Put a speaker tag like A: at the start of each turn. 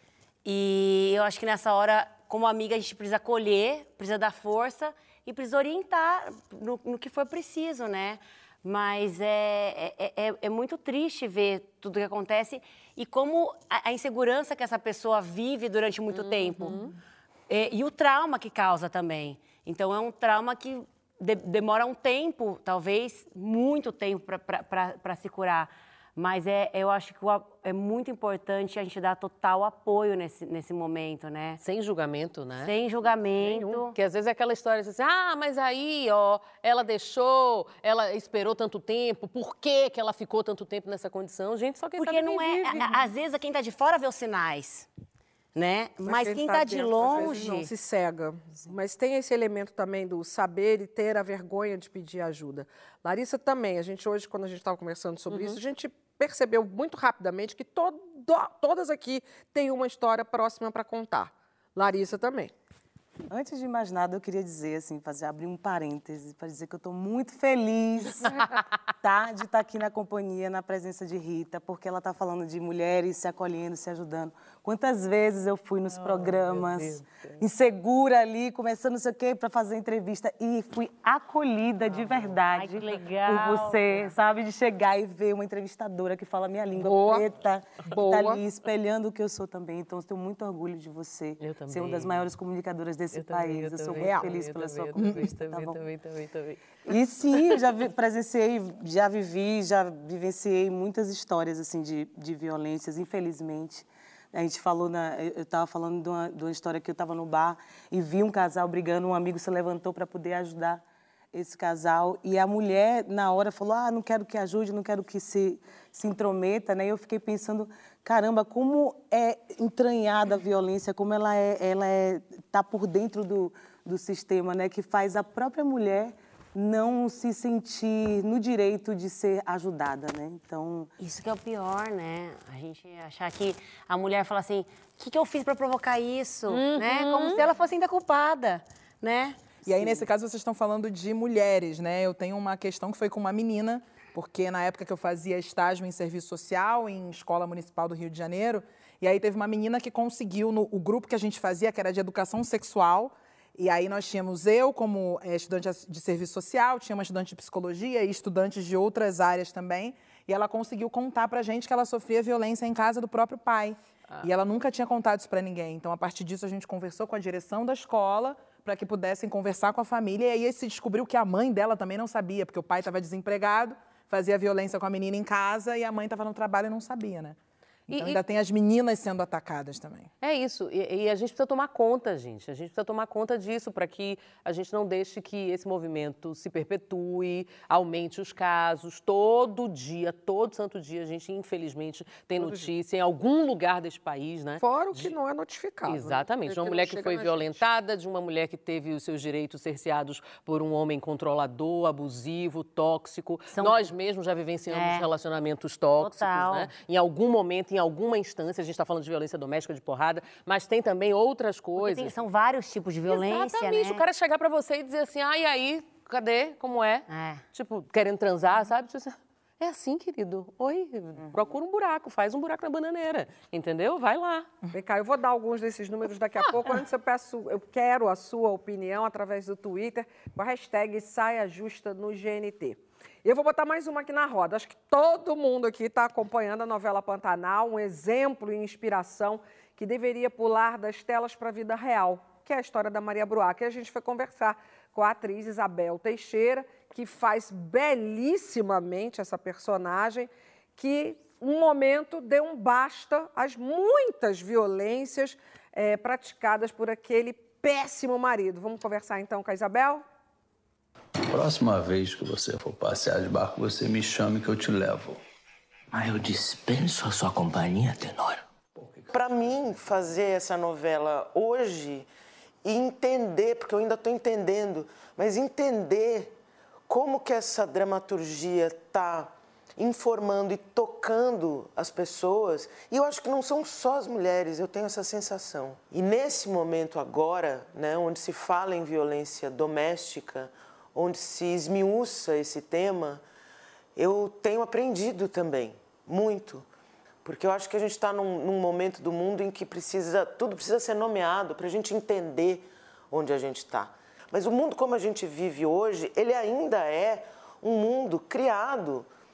A: E eu acho que nessa hora, como amiga, a gente precisa acolher, precisa dar força e precisa orientar no, no que for preciso, né? Mas é, é, é, é, muito triste ver tudo que acontece e como a, a insegurança que essa pessoa vive durante muito uhum. tempo. É, e o trauma que causa também. Então, é um trauma que de, demora um tempo, talvez muito tempo, para se curar. Mas é, eu acho que é muito importante a gente dar total apoio nesse, nesse momento, né?
B: Sem julgamento, né?
A: Sem julgamento. Nenhum.
B: Porque às vezes é aquela história assim, ah, mas aí, ó, ela deixou, ela esperou tanto tempo, por que, que ela ficou tanto tempo nessa condição? Gente, só quem
A: Porque
B: sabe
A: não é.
B: vive.
A: Às vezes quem está de fora vê os sinais. Né? Mas, Mas quem está tá de
C: dentro,
A: longe.
C: Não se cega. Mas tem esse elemento também do saber e ter a vergonha de pedir ajuda. Larissa também, a gente hoje, quando a gente estava conversando sobre uhum. isso, a gente percebeu muito rapidamente que todo, todas aqui têm uma história próxima para contar. Larissa também.
D: Antes de mais nada, eu queria dizer, assim, fazer abrir um parêntese para dizer que eu estou muito feliz, tá, de estar tá aqui na companhia, na presença de Rita, porque ela está falando de mulheres se acolhendo, se ajudando. Quantas vezes eu fui nos oh, programas, insegura ali, começando não sei o quê, para fazer entrevista e fui acolhida de verdade
A: Ai, legal.
D: por você, sabe, de chegar e ver uma entrevistadora que fala minha língua Boa. preta, Boa. que tá ali espelhando o que eu sou também. Então, eu tenho muito orgulho de você
B: eu também.
D: ser uma das maiores comunicadoras desse
B: eu
D: país.
B: Também, eu,
D: eu
B: sou
D: muito
B: real.
D: feliz pela
B: também,
D: sua
B: conquista. Também, tá também, também, também.
D: E sim, eu já vi, presenciei, já vivi, já vivenciei muitas histórias assim de, de violências, infelizmente. A gente falou, na, eu estava falando de uma, de uma, história que eu estava no bar e vi um casal brigando, um amigo se levantou para poder ajudar esse casal e a mulher na hora falou, ah, não quero que ajude, não quero que se, se intrometa, né? E eu fiquei pensando, caramba, como é entranhada a violência, como ela é, ela é, tá por dentro do, do sistema, né? Que faz a própria mulher não se sentir no direito de ser ajudada, né? Então
A: isso que é o pior, né? A gente achar que a mulher fala assim, o que, que eu fiz para provocar isso, uhum. né? Como se ela fosse ainda culpada, né?
E: E aí nesse caso vocês estão falando de mulheres, né? Eu tenho uma questão que foi com uma menina, porque na época que eu fazia estágio em serviço social em escola municipal do Rio de Janeiro, e aí teve uma menina que conseguiu no o grupo que a gente fazia, que era de educação sexual, e aí nós tínhamos eu como é, estudante de serviço social, tinha uma estudante de psicologia e estudantes de outras áreas também. E ela conseguiu contar pra gente que ela sofria violência em casa do próprio pai. Ah. E ela nunca tinha contado isso para ninguém. Então, a partir disso, a gente conversou com a direção da escola para que pudessem conversar com a família. E aí se descobriu que a mãe dela também não sabia, porque o pai estava desempregado, fazia violência com a menina em casa e a mãe estava no trabalho e não sabia, né? Então, e, ainda e... tem as meninas sendo atacadas também.
B: É isso. E, e, a gente precisa tomar conta, gente. A gente precisa tomar conta disso para que a gente não deixe que esse movimento se perpetue, aumente os casos. Todo dia, todo santo dia, a gente, infelizmente, tem todo notícia dia. em algum lugar desse país, né?
C: Fora o que de... não é notificado. Né?
B: Exatamente.
C: Né?
B: De uma mulher que foi violentada, gente. de uma mulher que teve os seus direitos cerceados por um homem controlador, abusivo, tóxico. São... Nós mesmos já vivenciamos é. relacionamentos tóxicos,
A: Total.
B: né? Em algum momento, em alguma instância, a gente está falando de violência doméstica, de porrada, mas tem também outras coisas. Tem,
A: são vários tipos de violência,
B: Exatamente.
A: Né?
B: O cara chegar para você e dizer assim, ah, e aí, cadê? Como é?
A: é.
B: Tipo, querendo transar, sabe? Tipo assim, é assim, querido. Oi, procura um buraco, faz um buraco na bananeira, entendeu? Vai lá.
C: Vem cá, eu vou dar alguns desses números daqui a pouco. Antes eu peço, eu quero a sua opinião através do Twitter com a hashtag Saia Justa no GNT. Eu vou botar mais uma aqui na roda. Acho que todo mundo aqui está acompanhando a novela Pantanal, um exemplo e inspiração que deveria pular das telas para a vida real, que é a história da Maria Bruac. E a gente foi conversar com a atriz Isabel Teixeira, que faz belíssimamente essa personagem, que um momento deu um basta às muitas violências é, praticadas por aquele péssimo marido. Vamos conversar então com a Isabel?
F: Próxima vez que você for passear de barco, você me chame que eu te levo.
G: Mas eu dispenso a sua companhia, Tenor.
H: Para mim, fazer essa novela hoje e entender, porque eu ainda estou entendendo, mas entender como que essa dramaturgia está informando e tocando as pessoas. E eu acho que não são só as mulheres, eu tenho essa sensação. E nesse momento agora, né, onde se fala em violência doméstica, onde se esmiuça esse tema, eu tenho aprendido também, muito. Porque eu acho que a gente está num, num, momento do mundo em que precisa, tudo precisa ser nomeado para a gente entender onde a gente está. Mas o mundo como a gente vive hoje, ele ainda é um mundo criado